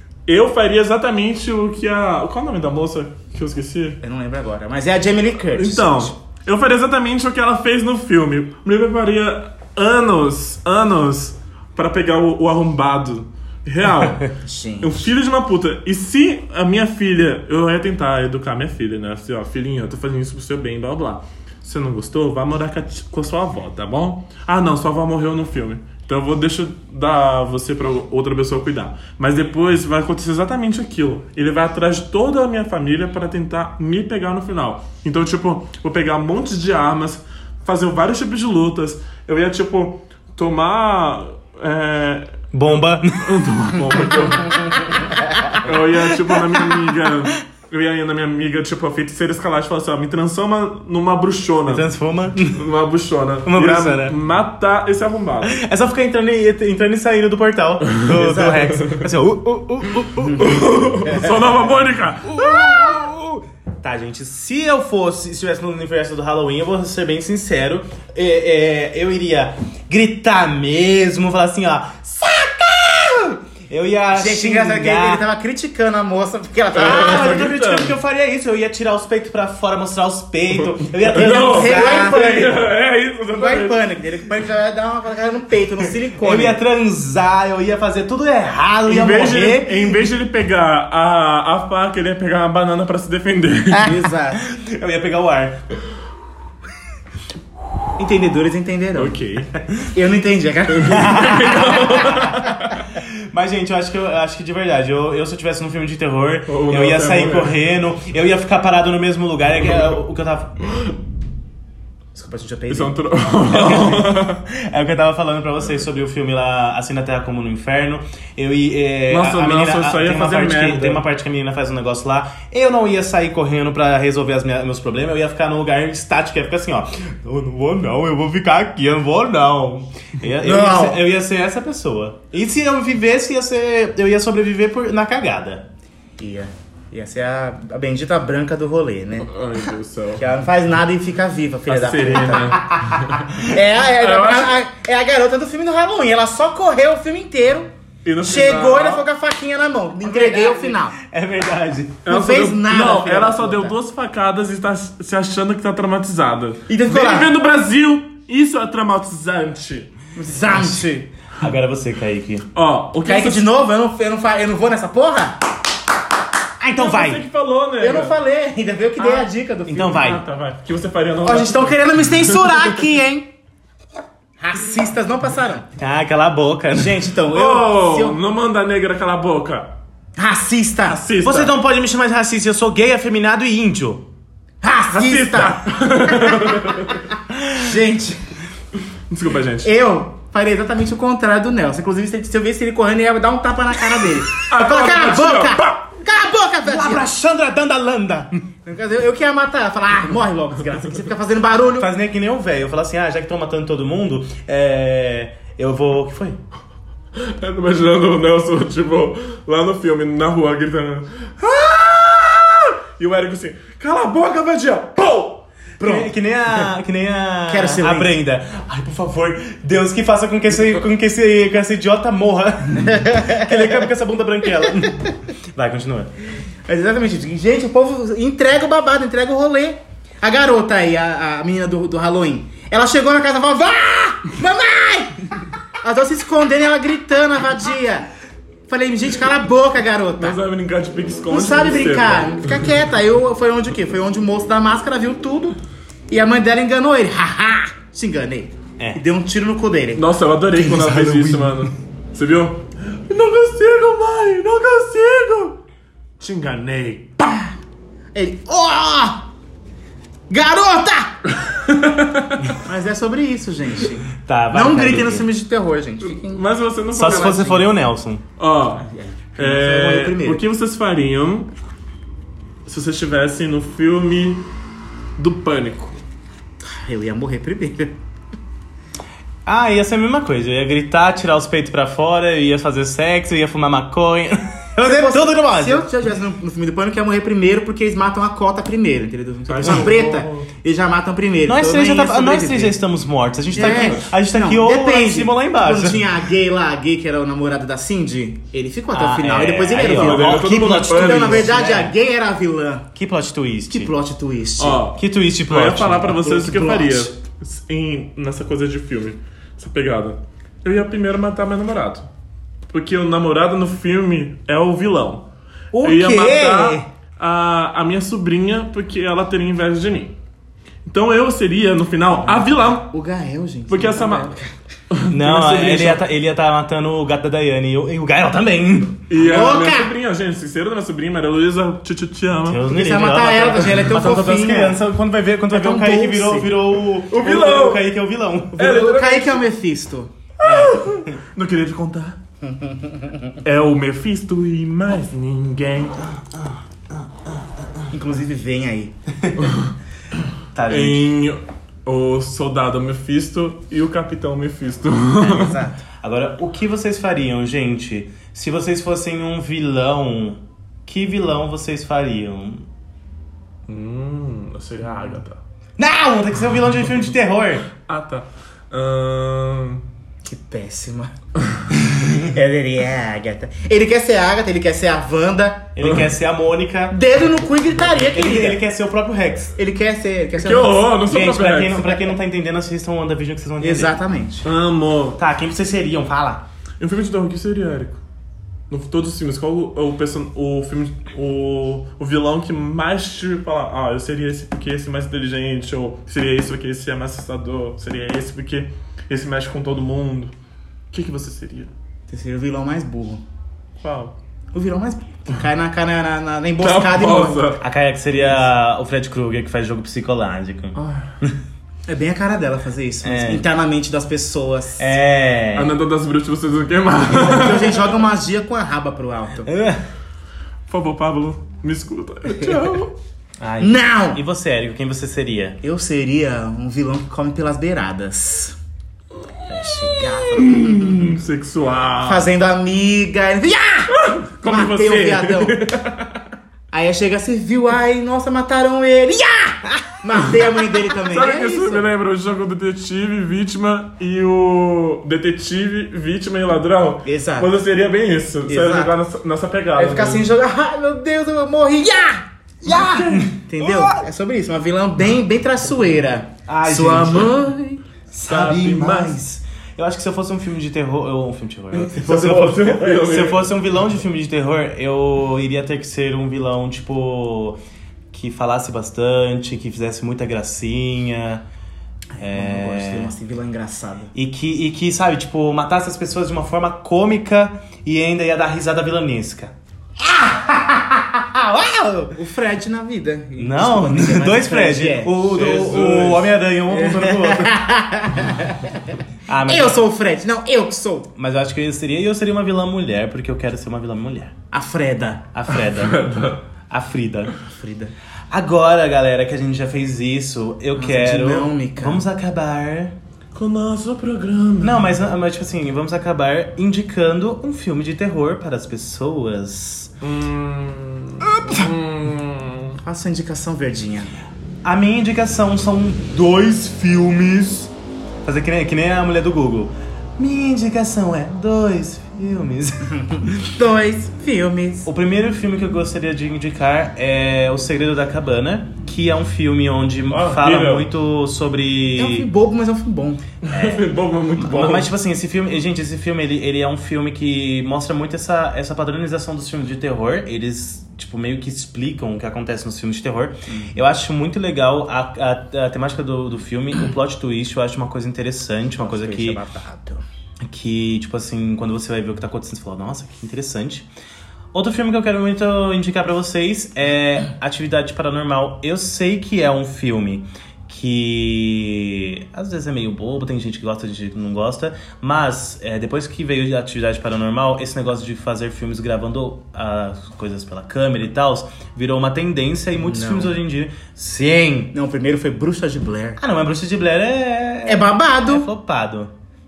Eu faria exatamente o que a. Qual é o nome da moça que eu esqueci? Eu não lembro agora, mas é a Jamie Lee Curtis. gente. Então, eu faria exatamente o que ela fez no filme. Me prepararia anos, anos pra pegar o, o arrombado. Real. Gente. Um filho de uma puta. E se a minha filha. Eu ia tentar educar minha filha, né? Assim, ó, filhinha, eu tô fazendo isso pro seu bem, blá blá, blá. Se você não gostou, vá morar com a, ti- com a sua avó, tá bom? Ah, não, sua avó morreu no filme. Então eu vou deixar dar você pra outra pessoa cuidar. Mas depois vai acontecer exatamente aquilo. Ele vai atrás de toda a minha família pra tentar me pegar no final. Então, tipo, vou pegar um monte de armas, fazer vários tipos de lutas. Eu ia, tipo, tomar. É, Bomba. Bom, porque eu- eu ia, tipo, na minha amiga eu e a Ana, minha amiga, tipo, a feiticeira escalada, falou assim: ó, me transforma numa bruxona. Transforma. Uma bruxona. Uma E braba, assim, né? Matar esse arrombado. É só ficar entrando e, entrando e saindo do portal do, do Rex. Assim, ó, uh, uh, uh, uh, uh, Sou nova Mônica! uh, uh. Tá, gente, se eu fosse, se estivesse no universo do Halloween, eu vou ser bem sincero, é, é, eu iria gritar mesmo, falar assim, ó, saca! Eu ia Gente, é xingar. engraçado que ele tava criticando a moça porque ela tava. Ah, eu tô gritando. acreditando que eu faria isso. Eu ia tirar os peitos pra fora, mostrar os peitos. Eu ia Não, sei lá, transar. então. é, é isso, Vai em exatamente. pânico dele, que o pânico já vai dar uma colocada no peito, no Eu silicone. ia transar, eu ia fazer tudo errado, eu ia Em vez, de morrer. ele, em vez de ele pegar a, a faca, ele ia pegar uma banana pra se defender. Ah. Exato. Eu ia pegar o ar. Entendedores entenderão. ok. Eu não entendi, cara. Mas, gente, eu acho que, eu, eu acho que de verdade, eu, eu se eu tivesse num filme de terror, Ou eu não, ia até sair morrer. correndo, eu ia ficar parado no mesmo lugar. É que é o que eu tava. Desculpa, gente, eu Isso é um peidei. tro... É o que eu tava falando pra vocês sobre o filme lá, Assim na Terra como no Inferno. Eu ia. é, Nossa, a, a nossa, menina, eu só a- ia tem uma fazer parte que- merda. tem uma parte que a menina faz um negócio lá. Eu não ia sair correndo pra resolver as minha- meus problemas. Eu ia ficar num lugar estático. Eu ia ficar assim, ó. Eu não vou, não. Eu vou ficar aqui. Eu não vou, não. Eu, ia- eu Ia, Não. ser, eu ia ser essa pessoa. E se eu vivesse, ia ser, eu ia sobreviver por, na cagada. Ia. Ia ser a, a bendita branca do rolê, né? Ai, Deus do céu. Que ela não faz nada e fica viva, filha A da Serena. puta. É a, é, a- Eu acho- a- é a garota do filme do Halloween. Ela só correu o filme inteiro, E no chegou final- e ela foi com a faquinha na mão. Entreguei o final. É verdade. Ela Não só fez deu- nada, Não, filha ela da só puta. deu duas facadas e tá se achando que tá traumatizada. E tem que Vem falar. viver no Brasil, isso é traumatizante. Zante. Agora você, Kaique. Ó, o que Kaique essa- de novo? Eu não, eu, não, fa- eu não vou nessa porra? Ah, então Você que vai! falou, né? Eu não falei. Ainda veio que dei a dica do filme. Então vai. Ah, tá, vai. O que você faria não Ó, gente, estão querendo me censurar aqui, hein? Racistas não passarão. Ah, cala a boca. Gente, então, eu. Ô, se eu- não manda a negra cala a boca. Racista! Assista. é Você não pode me chamar de racista. Eu sou gay, afeminado e índio. Racista! Racista. Gente, Desculpa, gente. eu faria exatamente o contrário do Nelson. Inclusive, se- se eu visse ele correndo, eu ia dar um tapa na cara dele. Eu ia falar, cala a Brasil, boca! pá!" Cala a boca, Lá pra Brasil! Chandra Dandalanda. Eu, eu que ia matar ela. Falar, ah, morre logo, desgraça. que Você fica fazendo barulho. Faz nem que nem o velho. Eu falo assim, ah, já que estão matando todo mundo, é... Eu vou... O que foi? Eu tô imaginando o Nelson, tipo, lá no filme, na rua, gritando. "Ah!" E o Érico assim, cala a boca, vadia! Pô! Que, que nem a... Que nem a... Quero um silêncio. a Brenda. Ai, por favor, Deus, que faça com que esse, com que esse, com esse idiota morra. que ele acabe com essa bunda branquela. Vai, continua. Mas É exatamente isso. Gente, o povo entrega o babado, entrega o rolê. A garota aí, a, a menina do, do Halloween, ela chegou na casa e falou: Vá! Mamãe! As duas se escondendo e ela gritando, a vadia. Falei, gente, cala a boca, garota. Não sabe brincar de pique-esconde. Não sabe você, brincar, mano. fica quieta. Aí eu, foi onde o quê? Foi onde o moço da máscara viu tudo e a mãe dela enganou ele. Haha! Te enganei. É. E deu um tiro no cu dele. Nossa, eu adorei quando ela fez isso, mano. Você viu? Não consigo, mãe! Não consigo! Te enganei. Ele, ó! garota! Mas é sobre isso, gente. Tá, vai. não Kaique. gritem nos filmes de terror, gente. Fiquem... Mas você não Só foi se lá. assim. você forem o Nelson. Ó, eu é, vou primeiro. o que vocês fariam se vocês estivessem no filme do Pânico? Eu ia morrer primeiro. Ah, ia ser a mesma coisa. Eu ia gritar, tirar os peitos pra fora, eu ia fazer sexo, eu ia fumar maconha. Eu ia fazer tudo que eu Se eu já estivesse no, no filme do pânico, eu ia morrer primeiro porque eles matam a cota primeiro, entendeu? Então, Mas uma não. preta, eles já matam primeiro. Nós então eu três, já nem ia tá- nós três sobreviver. já estamos mortos. A gente tá É. aqui, a gente tá Não, aqui ou lá em depende. cima ou lá embaixo. Quando tinha a gay lá, a gay que era o namorado da Cindy, ele ficou até Ah, o final é, e depois ele aí, era o ó, vilão. ó, Todo que mundo plot na twist. Então, na verdade, né? a gay era a vilã. Que plot twist. Que plot twist. Ó, Que twist plot. eu ia falar pra vocês o que eu Plot. faria em, nessa coisa de filme, essa pegada. Eu ia primeiro matar meu namorado. Porque o namorado no filme é o vilão. O eu ia quê? matar a, a minha sobrinha porque ela teria inveja de mim. Então eu seria, no final, a vilã. O Gael, gente. né? Porque essa. ma- Não, Minha sobrinha ele ia, chama- tá, ele ia tá matando o gato da Daiane e o, e o Gael também. E a minha Louca! sobrinha, gente, sincero da minha sobrinha, Maria Luísa, te, te, te ama. Deus me Porque você livre, vai matar ela, gente, ela é tão matando todas as fofinha. crianças. Quando vai ver, quando vai É ver tão o Kaique virou, doce. virou o, O vilão. O, o Kaique é o vilão. É, O literalmente. Kaique é o Mephisto. Não queria te contar. É o Mephisto e mais ninguém. Inclusive, vem aí. Tá, gente. Em o soldado Mephisto e o capitão Mephisto. É, exato. Agora, o que vocês fariam, gente? Se vocês fossem um vilão, que vilão vocês fariam? hum, eu seria a Agatha. Não! Tem que ser um vilão de filme de terror! Ah, tá. Ahn, Que péssima. Ela iria a Agatha. Ele quer ser a Agatha, ele quer ser a Wanda. Ele quer ser a Mônica. Dedo no cu e gritaria, Uhum. Ele, querida. ele quer ser o próprio Rex. Ele quer ser. Ele quer ser que horror, não sou Gente, pra quem, não, próprio pra quem não tá entendendo, assistam o WandaVision que vocês vão entender. Exatamente. Amo. Tá, quem vocês seriam? Fala. E um filme de terror que seria, Érico? No todos os filmes, qual o, o, person- o filme. de- O, o vilão que mais te fala, ah, eu seria esse porque esse é mais inteligente, ou seria esse porque esse é mais assustador, seria esse porque esse mexe com todo mundo. O que, que você seria? Você seria o vilão mais burro. Qual? O vilão mais burro. Cai na, cai na, na- na- na emboscada e Taposa. morre. A Kayak seria o Fred Krueger que faz jogo psicológico. Ai, É bem a cara dela fazer isso. É. Internamente das pessoas. É. A nada das bruxas vocês vão queimar. Porque a gente joga magia com a raba pro alto. É. Por favor, Pablo, me escuta. Eu te amo. Ai. Não! E você, Érico, quem você seria? Eu seria um vilão que come pelas beiradas. Vai chegar Hum, Sexual. Ah. fazendo amiga. ele- Ah! Come Matei você. o viadão. Aí chega assim, viu? Ai, nossa, mataram ele. Ah! Matei a mãe dele também. Sabe É que né? isso isso. me lembra o jogo Detetive, Vítima e o Detetive, Vítima e Ladrão? Exato. Mas eu seria bem isso. Seria Exato. jogar nessa, nessa pegada. né? Aí fica assim, joga. Ai, meu Deus, eu morri. Ah! Ah! Entendeu? É sobre isso. Uma vilã bem, bem traçoeira. Ai, Sua gente. mãe. Sabe mais. Eu acho que se eu fosse um filme de terror. Eu, um filme de terror. Se fosse um filme. se eu fosse um vilão de filme de terror, eu iria ter que ser um vilão, tipo. Que falasse bastante, que fizesse muita gracinha. Eu gosto de É... uma assim, vilã engraçada. E que, e que, sabe, tipo, matasse as pessoas de uma forma cômica e ainda ia dar risada vilanesca. O Fred na vida. E, Não, desculpa, amiga, mas dois o Fred Fred. é. O, o, o Jesus. Homem-Aranha, um apontando pro outro. ah, mas Eu sou o Fred, não, eu que sou Mas eu acho que eu seria, e eu seria uma vilã mulher, porque eu quero ser uma vilã mulher. a Freda. A Freda. a Frida. A Frida. Agora, galera, que a gente já fez isso, eu Nossa, quero. dinâmica. Vamos acabar. Com o nosso programa. Não, mas, mas tipo assim, vamos acabar indicando um filme de terror para as pessoas. Hum, hum. Faça a indicação verdinha. A minha indicação são dois filmes. Fazer que nem, que nem a mulher do Google. Minha indicação é dois filmes. Dois filmes. O primeiro filme que eu gostaria de indicar é O Segredo da Cabana, que é um filme onde Ah, fala horrível. muito sobre. É um filme bobo, mas é um filme bom. Bom, mas muito bom. Mas, mas, tipo assim, esse filme. Gente, esse filme ele, ele é um filme que mostra muito essa, essa padronização dos filmes de terror. Eles, tipo, meio que explicam o que acontece nos filmes de terror. Uhum. Eu acho muito legal a, a, a temática do, do filme, o plot twist, eu acho uma coisa interessante, uma coisa é é que. que, tipo assim, quando você vai ver o que tá acontecendo, você fala, nossa, que interessante. Outro filme que eu quero muito indicar pra vocês é Atividade Paranormal. Eu sei que é um filme que às vezes é meio bobo, tem gente que gosta, tem gente que não gosta, mas é, depois que veio a Atividade Paranormal, esse negócio de fazer filmes gravando as coisas pela câmera e tal, virou uma tendência e muitos Não. filmes hoje em dia. Sim! Não, o primeiro foi Bruxa de Blair. Ah, não, mas Bruxa de Blair é. É babado. é flopado.